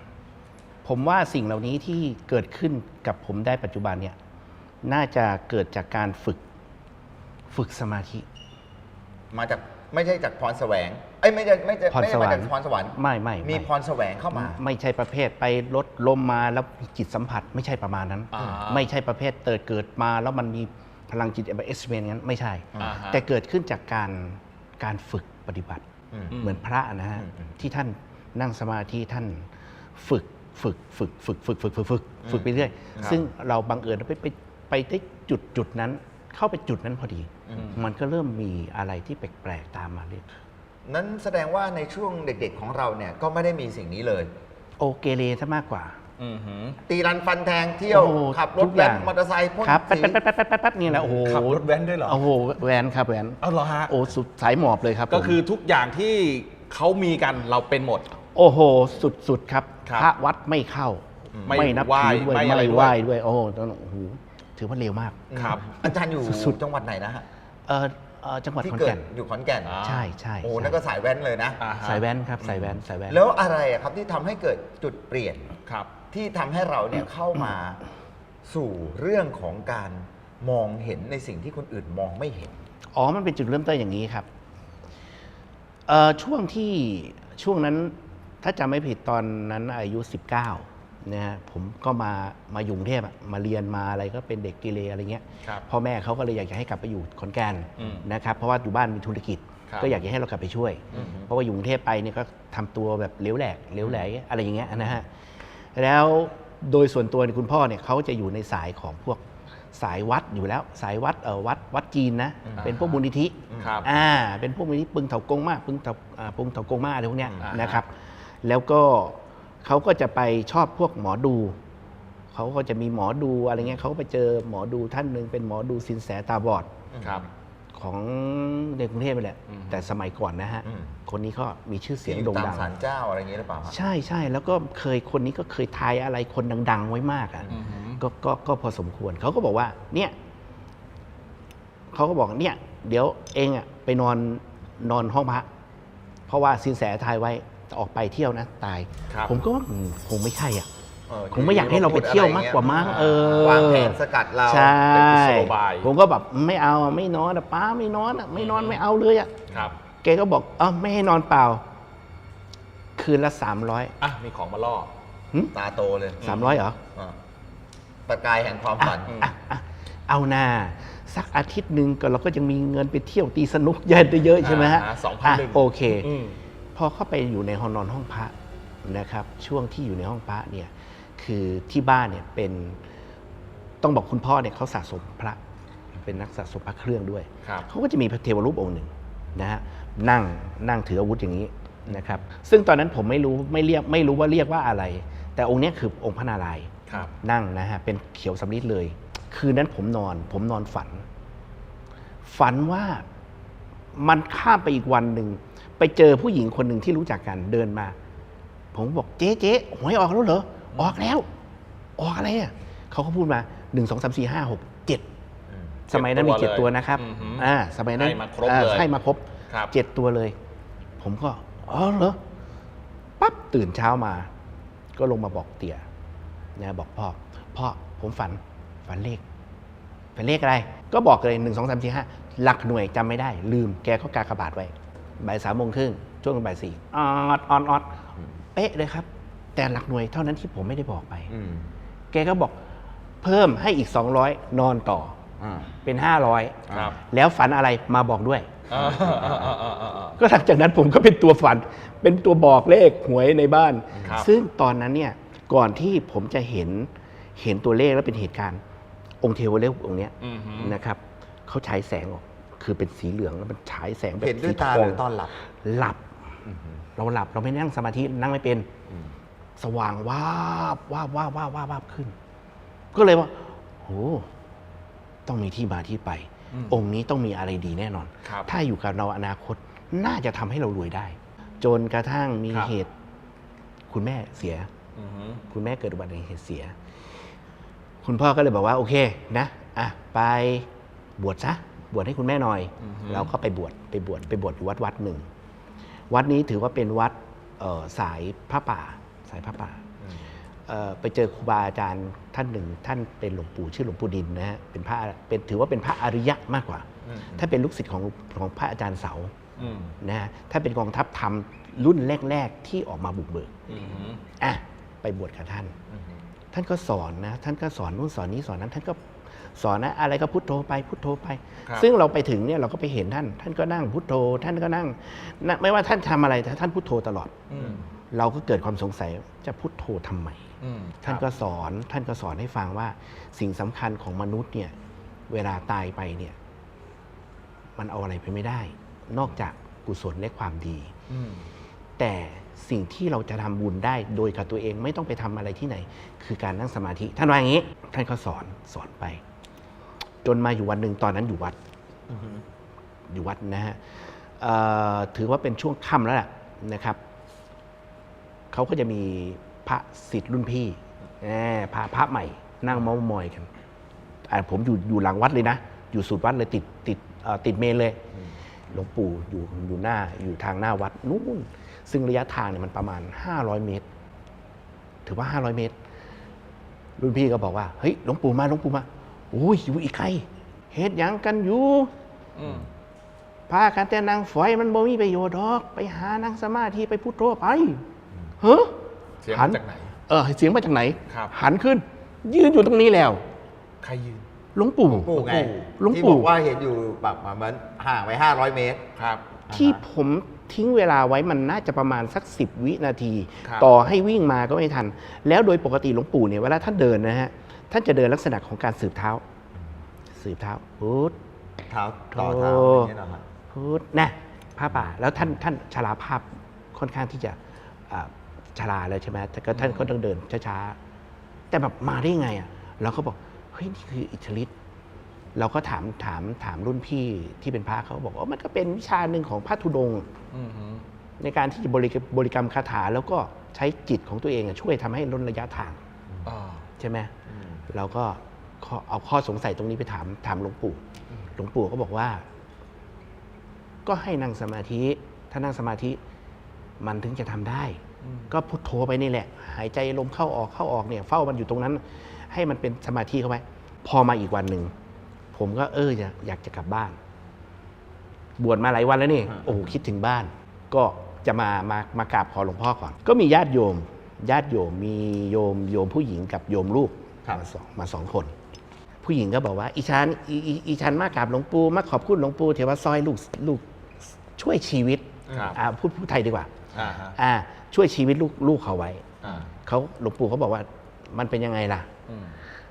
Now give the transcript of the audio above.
ผมว่าสิ่งเหล่านี้ที่เกิดขึ้นกับผมได้ปัจจุบันเนี่ยน่าจะเกิดจากการฝึก ฝึกสมาธิ มาจากไม่ใช่จากพรแสวงเอ้ยไม่ใช่ไม่ใช่พรไม่สใช่วรมารค์จากพรสวรรค์ไม่ไม่มีไม่พรแสวงเข้ามา ไม่ใช่ประเภทไปลดลมมาแล้วจิตสัมผัส ไม่ใช่ประมาณนั้น อ่าไม่ใช่ประเภทเติดเกิดมาแล้วมันมีพลังจิตแบบเอ็กซ์เพรงั้นไม่ใช่ อ่าฮะ แต่เกิดขึ้นจากการการฝึกปฏิบัติ อืม เหมือนพระนะฮะอืมอืม ที่ท่านนั่งสมาธิท่านฝึกฝึกฝึกฝึกฝึกฝึกฝึกฝึกฝึกไปเรื่อยครับซึ่งเราบังเอิญไปไปไปได้จุดจุดนั้น เข้าไปจุดนั้นพอดีอืมมันก็เริ่มมีอะไรที่แปลกๆตามมาเรื่อยนั้นแสดงว่าในช่วงเด็กๆของเราเนี่ยก็ไม่ได้มีสิ่งนี้เลย โอเกเรซะมากกว่าๆอือหือตีรันฟันแทงเที่ยวโอ้โหขับรทุถกอแว้นย่างมอเตอร์ไซค์พ่นครับแป๊บสีแป๊บแป๊บแป๊บแป๊บแป๊บนี่แหละโอ้โหขับรถแว้นด้วยเหรอโอ้โหแวนครับแวนเอาเหรอฮะโอ้สุดสายหมอบเลยครับ ก็ผมคือทุกอย่างที่เขามีกันเราเป็นหมด โอ้โห สุดๆครับครับพระวัดไม่เข้า ไม่ไม่นับไหว้ถือด้วยไม่ไม่อะไรด้วยไหว้ด้วย โอ้โหตอนนั้นโอ้โห ถือว่าเร็วมาก ครับ อาจารย์อยู่สุดๆ จังหวัดไหนนะฮะเออเอ่อจังหวัดที่ขอนเกิแก่ดน อยู่ขอนแก่นอ่าใช่ใช่โอ้ใช่นั่นก็สายแว้นเลยนะ อ่าฮะสายแว่นครับสายแว่นสายแว่น แล้วอะไรอะครับที่ทำให้เกิดจุดเปลี่ยนครับ ที่ทำให้เราเนี่ยเข้ามาสู่เรื่องของการมองเห็นในสิ่งที่คนอื่นมองไม่เห็น อ๋อ มันเป็นจุดเริ่มต้นอย่างนี้ครับเอ่อช่วงที่ช่วงนั้นถ้าจำไม่ผิดตอนนั้นอายุ 19 นะฮะผมก็มามาอยู่กรุงเทพอะมาเรียนมาอะไรก็เป็นเด็กกิเลอะไรเงี้ยครับ พ่อแม่เขาก็เลยอยากจะให้กลับไปอยู่ขอนแก่นอืมนะครับเพราะว่าอยู่บ้านมีธุรกิจ ครับก็อยากจะให้เรากลับไปช่วย อือฮึ เพราะว่าอยู่กรุงเทพไปเนี่ยก็ทำตัวแบบเหลวแหลกเหลวแหลกอะไรอย่างเงี้ยนะฮะแล้วโดยส่วนตัวเนี่ยคุณพ่อเนี่ยเขาจะอยู่ในสายของพวกสายวัดอยู่แล้ว สายวัดเออวัดวัดจีนนะเป็นพวกมูลนิธิ ครับ อ่าเป็นพวกมินิปึงเถากงมาปึงเถาอ่าปึงเถากงมาอะไรพวกเนี้ยอ่าฮะนะครับ แล้วก็ เขาก็จะไปชอบพวกหมอดู เขาก็จะมีหมอดูอะไรเงี้ยเขาก็ไปเจอหมอดูท่านหนึ่งเป็นหมอดูสินแสตาบอดครับ ของในกรุงเทพไปแหละ อืมแต่สมัยก่อนนะฮะ อืม คนนี้ก็มีชื่อเสียงที่อโด่งตามดัง ศาลเจ้าอะไรอย่างนี้หรือเปล่าฮะ ใช่ใช่แล้วก็เคยคนนี้ก็เคยทายอะไรคนดัง ๆ ไว้มากอะ อือหือก็ก็ก็พอสมควรเขาก็บอกว่า เนี่ยเขาก็บอกเนี่ย เดี๋ยวเองอะไปนอนนอนห้องพระเพราะว่าสินแสทายไว้จะ ออกไปเที่ยวนะตาย ครับผมก็ว่าอืมคงไม่ใช่อะเออคงไม่อยากให้เราไปเที่ยวมากกว่ามั้งเออ วางแผนสกัดเราใช่เป็นกุศโลบายผมก็แบบไม่เอาไม่นอนอะป้าไม่นอนอะไม่นอนไม่เอาเลยอะครับแกก็บอกเออไม่ให้นอนเปล่า คืนละสามร้อย อะมีของมาล่อตาโตเลยสามร้อยเหรอ อ่าประกายแห่งความฝันอืมอะอะเอาหน้าสักอาทิตย์หนึ่งก็เราก็ยังมีเงินไปเที่ยวตีสนุกเยอะเยอะๆใช่ไหมฮะอ่า2,100 อะโอเค อืม พอเข้าไปอยู่ในห้องนอนห้องพระนะครับช่วงที่อยู่ในห้องพระเนี่ยคือที่บ้านเนี่ยเป็นต้องบอกคุณพ่อเนี่ยเขาสะสมพระเป็นนักสะสมพระเครื่องด้วยครับเขาก็จะมีพระเทวรูปองค์หนึ่งนะฮะนั่งนั่งถืออาวุธอย่างนี้นะครับ ซึ่งตอนนั้นผมไม่รู้ไม่เรียกไม่รู้ว่าเรียกว่าอะไร แต่องค์เนี้ยคือองค์พระนารายณ์ครับนั่งนะฮะเป็นเขียวสำลิดเลย คืนนั้นผมนอน ผมนอนฝัน ฝันว่ามันข้ามไปอีกวันหนึ่ง ไปเจอผู้หญิงคนหนึ่งที่รู้จักกันเดินมา ผมบอกเจ๊เจ๊หวยออกแล้วเหรอออกแล้ว ออกอะไรอะเขาก็พูดมาหนึ่งสองสามสี่ห้าหกเจ็ดอืมสมัยนั้นมีเจ็เจ็ดดตัตัววเลยนะครับอือหืออ่าสมัยนั้นให้มาครบอ่เลยให้มาครบครับเจ็ดตัวเลย ผมก็อ๋อเหรอปั๊บตื่นเช้ามา ก็ลงมาบอกเตี่ยนะบอกพ่อพ่อผมฝันฝันเลขฝันเลขอะไร ก็บอกเลยหนึ่งสองสามสี่ห้าหลักหน่วยจำไม่ได้ ลืมแกก็กากระบาดไว้ บ่ายสามโมงครึ่งช่วงบ่ายสี่ออดออดออดเป๊ะเลยครับ แต่หลักหน่วยเท่านั้นที่ผมไม่ได้บอกไปอืมแกก็บอกเพิ่มให้อีก200นอนต่ออ่าเป็นครับ500แล้วฝันอะไรมาบอกด้วยอ่าอ่าอ่าอ่าอ่าก็หลังจากนั้นผมก็เป็นตัวฝัน เป็นตัวบอกเลขหวยในบ้านครับซึ่งตอนนั้นเนี่ยก่อนที่ผมจะเห็นเห็นตัวเลขแล้วเป็นเหตุการณ์ องค์เทวเลของค์เนี้ยอือหือนะครับเขาฉายแสงออก คือเป็นสีเหลืองแล้วมันฉายแสงแบบเห็นด้วยสีตาทหองรือตอนหลับ หลับ เราหลับเราไม่นั่งสมาธินั่งไม่เป็นสว่างวาบวาบวาบวาบวาบวาบขึ้น ก็เลยว่าโหต้องมีที่มาที่ไป อืมองค์นี้ต้องมีอะไรดีแน่นอน ครับถ้าอยู่กับเราอนาคตน่าจะทำให้เรารวยได้ จนกระทั่งมีครับ เหตุ คุณแม่เสีย อือหือคุณแม่เกิดอุบัติเหตุเสีย คุณพ่อก็เลยบอกว่า โอเคนะอะไปบวชซะ บวชให้คุณแม่หน่อยอือฮึเราก็ไปบวชไปบวชไปบวชอยู่วัดวัดหนึ่ง วัดนี้ถือว่าเป็นวัดเอ่อสายพระป่า สายพระป่าอืมเอ่อไปเจอครูบาอาจารย์ท่านหนึ่ง ท่านเป็นหลวงปู่ชื่อหลวงปู่ดินนะฮะเป็นพระเป็นถือว่าเป็นพระอริยะมากกว่าอืมถ้าเป็นลูกศิษย์ของของพระอาจารย์เสาอืมนะฮะถ้าเป็นกองทัพธรรมรุ่นแรก ๆ ที่ออกมาบุกเบิกอือหืออะไปบวชกับท่านอือหือท่านก็สอนนะท่านก็สอนนู่นสอนนี้สอนนั้นท่านก็ สอนนะอะไรก็พุทโธไปพุทโธไป ครับ ซึ่งเราไปถึงเนี่ยเราก็ไปเห็นท่าน ท่านก็นั่งพุทโธ ท่านก็นั่งนะไม่ว่าท่านทำอะไรแต่ท่านพุทโธตลอด อืมเราก็เกิดความสงสัยจะพุทโธทำไม อืมท่านก็สอนท่านก็สอนให้ฟังว่าสิ่งสำคัญของมนุษย์เนี่ยเวลาตายไปเนี่ยมันเอาอะไรไปไม่ได้ นอกจากกุศลและความดี อืม แต่สิ่งที่เราจะทำบุญได้โดยกับตัวเองไม่ต้องไปทำอะไรที่ไหน คือการนั่งสมาธิท่านว่าอย่างนี้ท่านก็สอนสอนไป จนมาอยู่วันหนึ่งตอนนั้นอยู่วัดอือหืออยู่วัดนะฮะเอ่อถือว่าเป็นช่วงค่ำแล้วล่ะนะครับเขาก็จะมีพระสิทธิ์รุ่นพี่แหมพระพระใหม่ นั่งเมามอยกันอ่าผมอยู่อยู่หลังวัดเลยนะ อยู่สุดวัดเลยติดติดเอ่อติดเมนเลยหลวงปู่อยู่อยู่หน้าอยู่ทางหน้าวัดนู่น ซึ่งระยะทางเนี่ยมันประมาณ 500 เมตร ถือว่า 500 เมตร รุ่นพี่ก็บอกว่า เฮ้ยหลวงปู่มาหลวงปู่มาโอ้ยอยู่อีกใครเฮ็ดหยังกันอยู่อืมพากันแต่นางฝอยมันบ่มีประโยชน์ดอก ไปหานางสมาธิไปพุทโธไปเฮ้อเสียงหัมานจากไหน เออเสียงมาจากไหนครับหันขึ้น ยืนอยู่ตรงนี้แล้ว ใครยืนหลวงปู่ปู่ไงหลวงที่ปู่บอกว่าเห็นอยู่แบบเหมือนห่างไป500เมตรครับ ที่อ่าฮะผม ทิ้งเวลาไว้มันน่าจะประมาณสักสิบวินาที ครับ ต่อให้วิ่งมาก็ไม่ทัน แล้วโดยปกติหลวงปู่เนี่ยเวลาท่านเดินนะฮะท่านจะเดินลักษณะของการสืบเท้า สืบเท้าพุทเท้าต่อเท้าโอ้อย่างนี้ยนะครับพุทนะผ้าป่าแล้วท่านท่านชราภาพค่อนข้างที่จะอ่าชราแล้วใช่ไหมแต่ก็ท่านก็ต้องเดินช้าๆแต่แบบมาได้ยังไงอะเราก็บอกเฮ้ยนี่คืออิทธิฤทธิ์ เราก็ถามถามถามรุ่นพี่ที่เป็นพระเขาบอกว่ามันก็เป็นวิชาหนึ่งของพระธุดงค์อือหือในการที่จะบริกรรมบริกรรมคาถาแล้วก็ใช้จิตของตัวเองอะช่วยทำให้ลดระยะทางอ่าใช่ไหมเราก็ข้อเอาข้อสงสัยตรงนี้ไปถามถามหลวงปู่หลวงปู่ก็บอกว่า ก็ให้นั่งสมาธิ ถ้านั่งสมาธิมันถึงจะทำได้อืมก็พุทโธไปนี่แหละ หายใจลมเข้าออกเข้าออกเนี่ย เฝ้ามันอยู่ตรงนั้น ให้มันเป็นสมาธิเข้าไว้พอมาอีกวันหนึ่ง ผมก็เอออยากอยากจะกลับบ้าน บวชมาหลายวันแล้วนี่อ่าโอ้โหคิดถึงบ้าน ก็จะมามามากราบขอหลวงพ่อก่อน ก็มีญาติโยม ญาติโยมมีโยมโยมผู้หญิงกับโยมลูกครับมาสองมาสองคน ผู้หญิงก็บอกว่า อีชันอีอีอีชันมากราบหลวงปู่มาขอบคุณหลวงปู่เทวาซอยลูกลูกช่วยชีวิตครับอ่าพูดพูดไทยดีกว่าอ่าฮะอ่าช่วยชีวิตลูกลูกเขาไว้อ่าเขาหลวงปู่เขาบอกว่ามันเป็นยังไงล่ะอืม